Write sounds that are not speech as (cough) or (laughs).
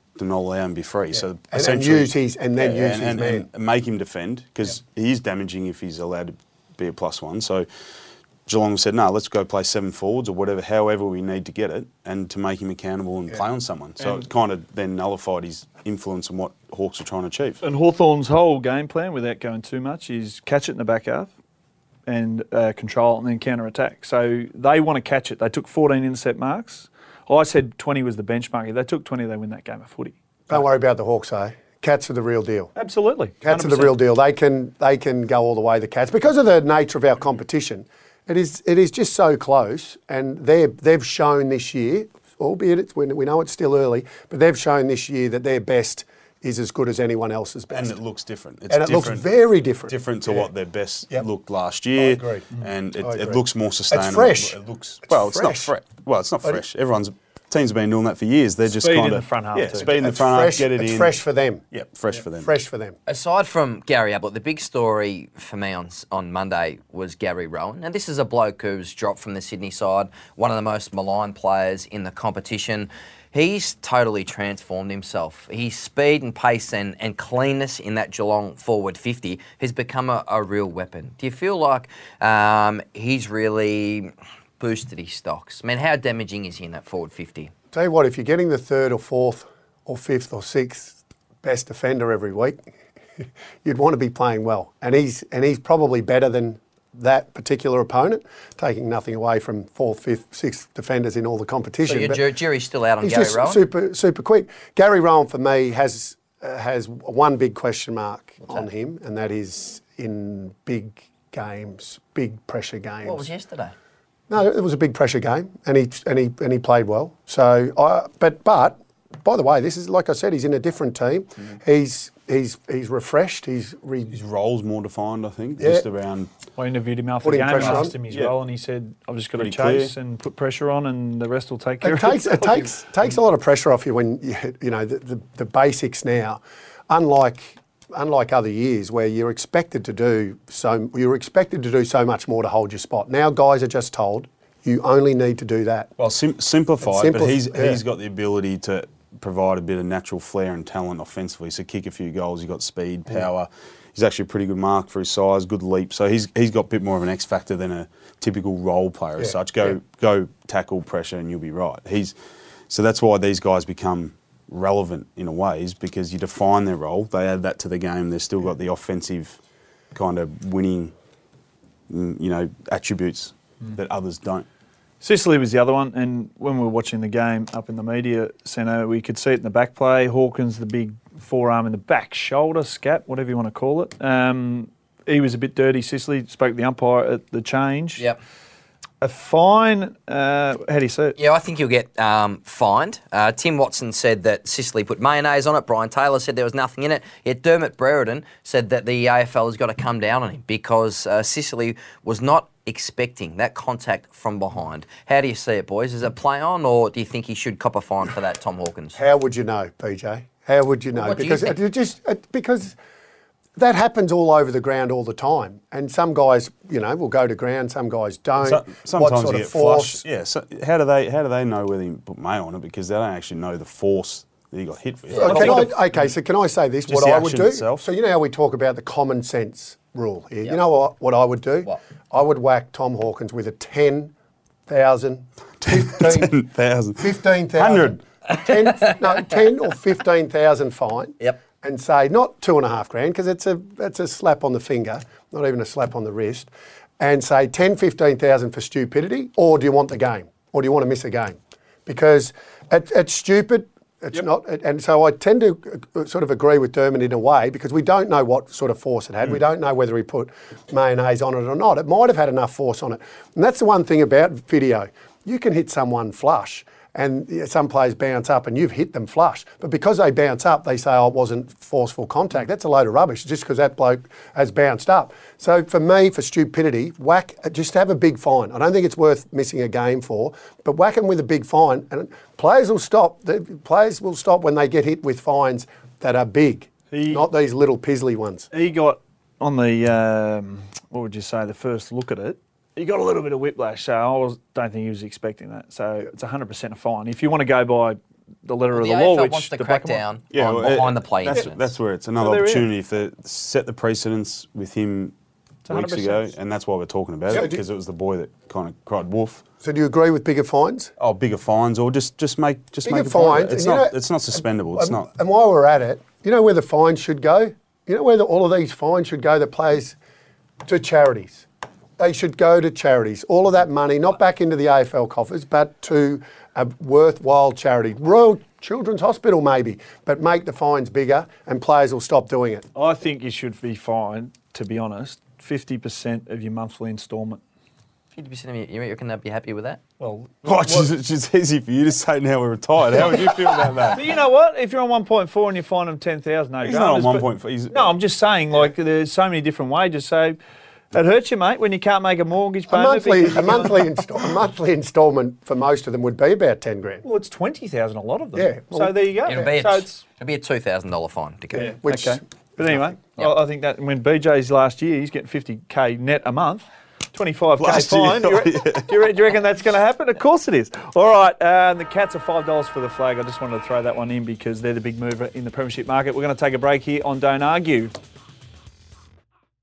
to not allow him to be free. So And- and essentially, use his- and then use and, his and, man. and make him defend because he is damaging if he's allowed to be a plus one. So Geelong said, no, let's go play seven forwards or whatever, however we need to get it, and to make him accountable and play on someone. So And- it kind of then nullified his influence on what Hawks are trying to achieve. And Hawthorn's whole game plan, without going too much, is catch it in the back half and uh, control it and then counter attack. So they want to catch it. They took 14 intercept marks. I said 20 was the benchmark. If they took 20, they win that game of footy. Don't worry about the Hawks, though. Cats are the real deal. Absolutely. Cats are the real deal. They can they can go all the way. The Cats because of the nature of our competition, it is it is just so close, and they they've shown this year, albeit it's, we we know it's still early, but they've shown this year that their best is as good as anyone else's best. And it looks different. It's And it looks very different. Different to Yeah. what their best Yep. looked last year. I agree. And mm. it, I it looks more sustainable. It's fresh. It looks It's well. It's not fresh. fresh. Well, it's not fresh. Everyone's teams have been doing that for years. They're just Speed in kind the of front half Yeah, too. speed in the it's front fresh, half. Get it it's in. fresh for them. Yep, fresh for them. Fresh for them. Aside from Gary Ablett, the big story for me on on Monday was Gary Rohan. Now, this is a bloke who's dropped from the Sydney side, one of the most maligned players in the competition. He's totally transformed himself. His speed and pace and, and cleanness in that Geelong forward 50 has become a, a real weapon. Do you feel like um, he's really boosted his stocks? I mean, how damaging is he in that forward 50? Tell you what, if you're getting the third or fourth or fifth or sixth best defender every week, (laughs) you'd want to be playing well. And he's and he's probably better than that particular opponent, taking nothing away from fourth, fifth, sixth defenders in all the competition. So your jury's still out on he's Gary just Rohan? super super quick. Gary Rohan for me has uh, has one big question mark on that? him, and that is in big games, big pressure games. What was yesterday? No, it was a big pressure game, and he and he and he played well. So, I, but but by the way, this is like I said, he's in a different team. Mm. He's he's he's refreshed. He's re, His role's more defined, I think. Yeah. Just around. I interviewed him after the game and pressure asked on. him his Yeah. role, and he said, "I've just got to Pretty clear. chase and put pressure on, and the rest will take care of it of takes it itself." takes takes a lot of pressure off you when you, you know the, the, the basics now, unlike unlike other years where you're expected to do so you're expected to do so much more to hold your spot. Now guys are just told you only need to do that. Well, sim- simplified, It's but he's yeah. he's got the ability to provide a bit of natural flair and talent offensively. So kick a few goals. He's got speed, power. He's actually a pretty good mark for his size, good leap. So he's he's got a bit more of an X factor than a typical role player as Yeah, such. Go yeah. go tackle pressure and you'll be right. He's so that's why these guys become relevant in a ways because you define their role. They add that to the game. They've still got the offensive kind of winning, mm, you know, attributes that others don't. Sicily was the other one, and when we were watching the game up in the media centre, we could see it in the back play. Hawkins, the big forearm in the back shoulder, scap, whatever you want to call it. Um, he was a bit dirty. Sicily spoke to the umpire at the change. Yep. A fine. Uh, how do you see it? Yeah, I think you'll get um, fined. Uh, Tim Watson said that Sicily put mayonnaise on it. Brian Taylor said there was nothing in it. Yet Dermott Brereton said that the AFL has got to come down on him because uh, Sicily was not expecting that contact from behind. How do you see it, boys? Is it play on, or do you think he should cop a fine for that, Tom Hawkins? How would you know, PJ? How would you know? What do you because think? it just it, because that happens all over the ground all the time, and some guys, you know, will go to ground, some guys don't. So, sometimes what sort you of get force? flushed. Yeah. So how do they how do they know whether you put mayo on it because they don't actually know the force that you got hit with? I can think I, okay, so can I say this? Just what the I would action do. itself. So you know how we talk about the common sense rule here. Yep. You know what? What I would do? What? I would whack Tom Hawkins with a ten thousand, (laughs) fifteen, 10,000. fifteen thousand, ten, no, ten or fifteen thousand fine. Yep. And say not two and a half grand because it's a it's a slap on the finger, not even a slap on the wrist, and say 10, 15,000 for stupidity, or do you want the game, or do you want to miss a game? Because it, it's stupid. It's not, and so I tend to uh, sort of agree with Dermott in a way because we don't know what sort of force it had. We don't know whether he put mayonnaise on it or not. It might have had enough force on it, and that's the one thing about video. You can hit someone flush, and some players bounce up, and you've hit them flush. But because they bounce up, they say, "Oh, it wasn't forceful contact." That's a load of rubbish. Just because that bloke has bounced up. So for me, for stupidity, whack. Just have a big fine. I don't think it's worth missing a game for, but whack them with a big fine, and players will stop. The players will stop when they get hit with fines that are big, He- not these little pizzly ones. He got on the um, what would you say? The first look at it, he got a little bit of whiplash. So I was, don't think he was expecting that. So it's 100% a fine. If you want to go by the letter The of the law, AFL which wants to the crack black down Yeah, on well, it- behind the play That's, incidents. that's where it's another there is. opportunity for set the precedence with him weeks 100%. ago, and that's why we're talking about So it because it was the boy that kind of cried wolf. So do you agree with bigger fines? Oh, bigger fines, or just just make just Bigger make a point it. fines, It's not know- it's not suspendable. It's um, not. And while we're at it, you know where the fines should go? You know where the, all of these fines should go The plays to charities? They should go to charities. All of that money, not back into the AFL coffers, but to a worthwhile charity. Royal Children's Hospital, maybe, but make the fines bigger and players will stop doing it. I think you should be fined, to be honest, 50% of your monthly instalment. Fifty percent of you, you reckon they'd be happy with that? Well, Oh, it's, just, it's just easy for you to say now we're retired. How would you feel about that? But you know what? If you're on 1.4 and you fine them 10,000, no He's not on 1.4, No, I'm just saying, like, there's so many different wages. So it hurts you, mate, when you can't make a mortgage A payment. monthly, a monthly, install, a monthly instalment for most of them would be about 10 grand. Well, it's 20,000, a lot of them. Yeah, so there you go. It'll be a, so it's. it'll be a two thousand dollar fine. Dicko. Yeah, Which- okay. But anyway, Yep. I, I think that when BJ's last year, he's getting 50k net a month. 25k Last year, fine. Do you, re- (laughs) do, you re- do you reckon that's going to happen? Of course it is. All right, um, the Cats are five dollars for the flag. I just wanted to throw that one in because they're the big mover in the premiership market. We're going to take a break here on Don't Argue.